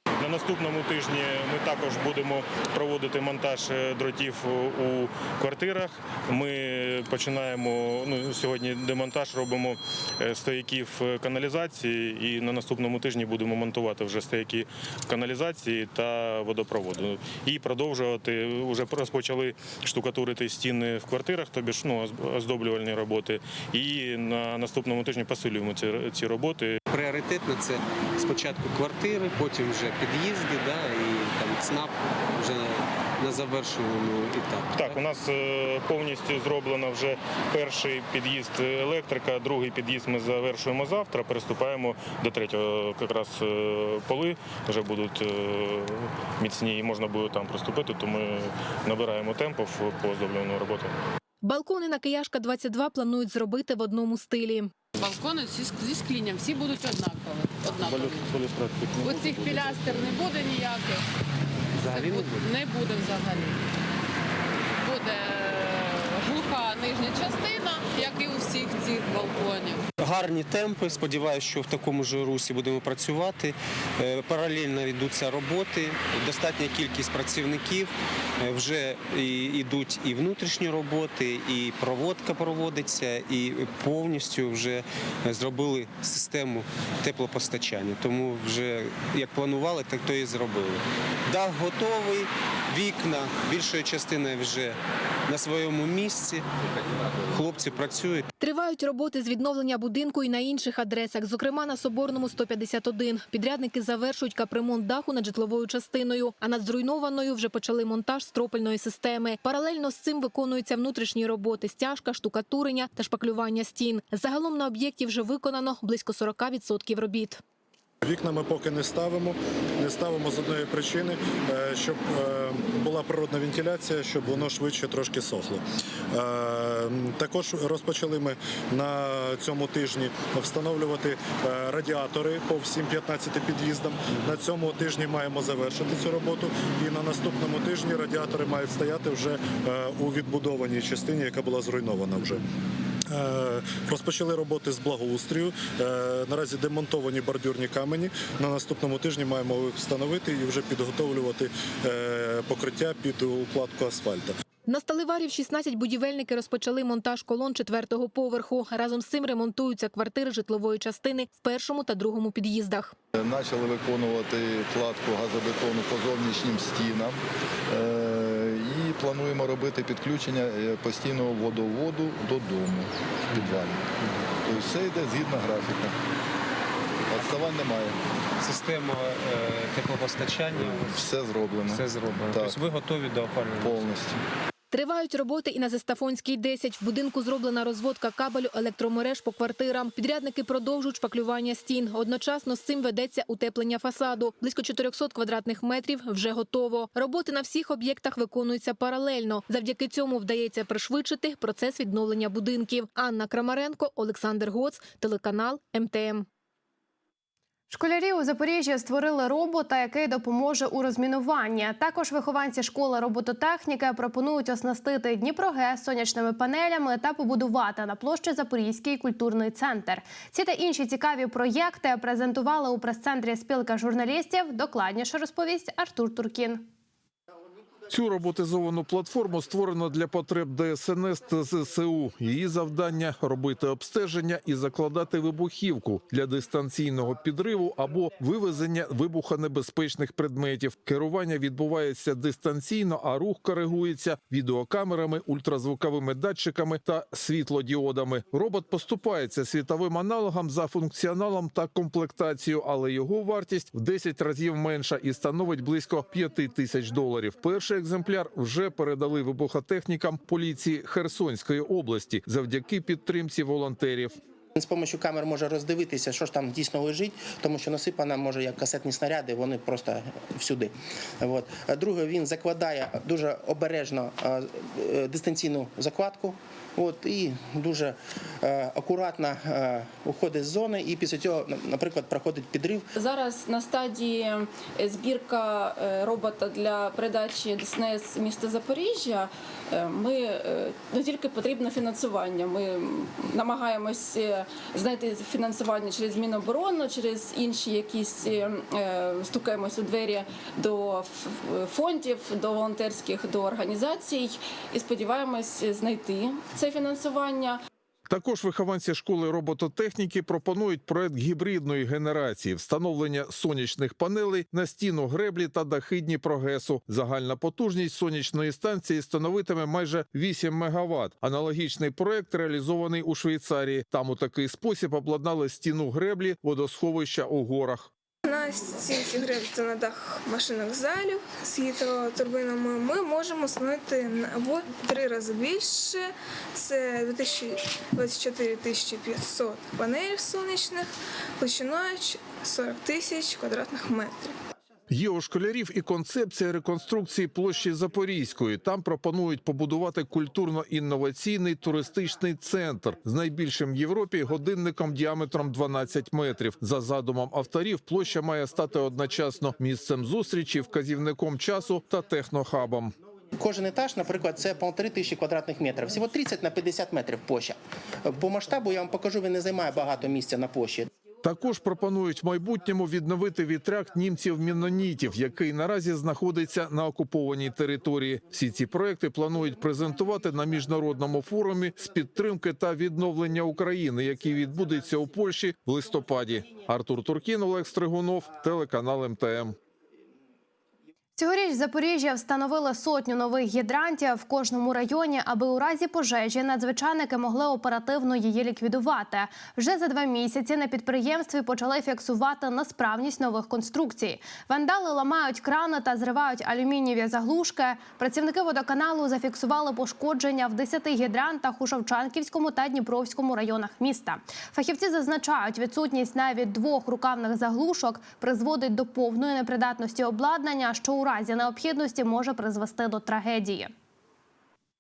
На наступному тижні ми також будемо проводити монтаж е, дротів у- квартирах. Ми починаємо ну, сьогодні демонтаж робимо е, стояків е, каналізації, і на наступному тижні будемо монтувати вже стояки каналізації та водопроводу. І продовжувати вже розпочали штукатурити стіни в квартирах, тобі ж ну оздоблювальні роботи. І на наступному тижні посилюємо ці роботи. Пріоритетно це спочатку квартири, потім вже під'їзди, да, і там ЦНАП вже на завершеному етапі. Так, так, у нас е, повністю зроблено вже перший під'їзд електрика, другий під'їзд ми завершуємо завтра. Приступаємо до третього. Якраз е, поли вже будуть е, міцні і можна буде там приступити, то ми набираємо темпів по оздоблюванню роботи. Балкони на Кияшка 22 планують зробити в одному стилі. Балкони зі, зі склінням, всі будуть однакові. однакові. Оцих пілястер не буде ніяких. Взагалі не буде взагалі. Нижня частина, як і у всіх цих балконів. Гарні темпи. Сподіваюся, що в такому ж русі будемо працювати. Е, Паралельно йдуться роботи, достатня кількість працівників. Е, Вже йдуть і внутрішні роботи, і проводка проводиться, і повністю вже зробили систему теплопостачання. Тому вже як планували, так то і зробили. Дах готовий, вікна більшою частиною вже на своєму місці. Хлопці працюють. Тривають роботи з відновлення будинку і на інших адресах, зокрема на Соборному 151. Підрядники завершують капремонт даху над житловою частиною, а над зруйнованою вже почали монтаж стропельної системи. Паралельно з цим виконуються внутрішні роботи: стяжка, штукатурення та шпаклювання стін. Загалом на об'єкті вже виконано близько 40% робіт. Вікна ми поки не ставимо. Не ставимо з одної причини, е, щоб е, була природна вентиляція, щоб воно швидше трошки сохло. Е, Також розпочали ми на цьому тижні встановлювати радіатори по всім 15 під'їздам. На цьому тижні маємо завершити цю роботу. І на наступному тижні радіатори мають стояти вже у відбудованій частині, яка була зруйнована вже. Е, Розпочали роботи з благоустрою. Е, Наразі демонтовані бордюрні камені. На наступному тижні маємо їх встановити і вже підготовлювати е, покриття під укладку асфальту. На Сталеварів 16 будівельники розпочали монтаж колон четвертого поверху. Разом з цим ремонтуються квартири житлової частини в першому та другому під'їздах. Почали виконувати кладку газобетону по зовнішнім стінам. Плануємо робити підключення е, постійного водоводу додому в підвалі. Тобто все йде згідно графіка. Відставань немає. Система е, теплопостачання Все зроблено. зроблено. Так. Тобто ви готові до опалювання? Повністю. Тривають роботи і на Зестафонській 10. В будинку зроблена розводка кабелю електромереж по квартирам. Підрядники продовжують шпаклювання стін. Одночасно з цим ведеться утеплення фасаду. Близько 400 квадратних метрів вже готово. Роботи на всіх об'єктах виконуються паралельно. Завдяки цьому вдається пришвидшити процес відновлення будинків. Анна Крамаренко, Олександр Гоц, телеканал МТМ. Школярі у Запоріжжі створили робота, який допоможе у розмінуванні. Також вихованці школи робототехніки пропонують оснастити Дніпрогес сонячними панелями та побудувати на площі Запорізький культурний центр. Ці та інші цікаві проєкти презентували у прес-центрі спілка журналістів. Докладніше розповість Артур Туркін. Цю роботизовану платформу створено для потреб ДСНС та ЗСУ. Її завдання робити обстеження і закладати вибухівку для дистанційного підриву або вивезення вибухонебезпечних предметів. Керування відбувається дистанційно, а рух коригується відеокамерами, ультразвуковими датчиками та світлодіодами. Робот поступається світовим аналогам за функціоналом та комплектацією, але його вартість в 10 разів менша і становить близько 5 тисяч доларів. Перший екземпляр вже передали вибухотехнікам поліції Херсонської області завдяки підтримці волонтерів. З допомогою камер може роздивитися, що ж там дійсно лежить, тому що насипана може як касетні снаряди, вони просто всюди. От. Друге, він закладає дуже обережно е, дистанційну закладку. От, і дуже е, акуратно е, уходить з зони, і після цього, наприклад, проходить підрив. Зараз на стадії е, збірка е, робота для передачі ДСНС міста Запоріжжя. Е, Ми е, не тільки потрібно фінансування. Ми намагаємось е, знайти фінансування через Міноборону, через інші якісь стукаємось у двері до фондів, до волонтерських, до організацій і сподіваємось знайти це фінансування. Також вихованці школи робототехніки пропонують проект гібридної генерації встановлення сонячних панелей на стіну греблі та дахи Дніпрогесу. Загальна потужність сонячної станції становитиме майже 8 мегаватт. Аналогічний проект реалізований у Швейцарії. Там у такий спосіб обладнали стіну греблі водосховища у горах. На стінці греб на дах машинних залів з гідротурбинами ми можемо встановити в три рази більше. Це 2024 500 панелів сонячних, площиною 40 тисяч квадратних метрів. Є у школярів і концепція реконструкції площі Запорізької. Там пропонують побудувати культурно-інноваційний туристичний центр з найбільшим в Європі годинником діаметром 12 метрів. За задумом авторів, площа має стати одночасно місцем зустрічі, вказівником часу та технохабом. Кожен етаж, наприклад, це полтори тисячі квадратних метрів. Всього 30 на 50 метрів площа. По масштабу я вам покажу, він не займає багато місця на площі. Також пропонують в майбутньому відновити вітряк німців-мінонітів, який наразі знаходиться на окупованій території. Всі ці проекти планують презентувати на міжнародному форумі з підтримки та відновлення України, який відбудеться у Польщі в листопаді. Артур Туркін, Олег Стригунов, телеканал МТМ. Цьогоріч Запоріжжя встановили сотню нових гідрантів в кожному районі, аби у разі пожежі надзвичайники могли оперативно її ліквідувати. Вже за два місяці на підприємстві почали фіксувати несправність нових конструкцій. Вандали ламають крани та зривають алюмінієві заглушки. Працівники водоканалу зафіксували пошкодження в 10 гідрантах у Шевчанківському та Дніпровському районах міста. Фахівці зазначають, відсутність навіть двох рукавних заглушок призводить до повної непридатності обладнання, що у разі необхідності може призвести до трагедії.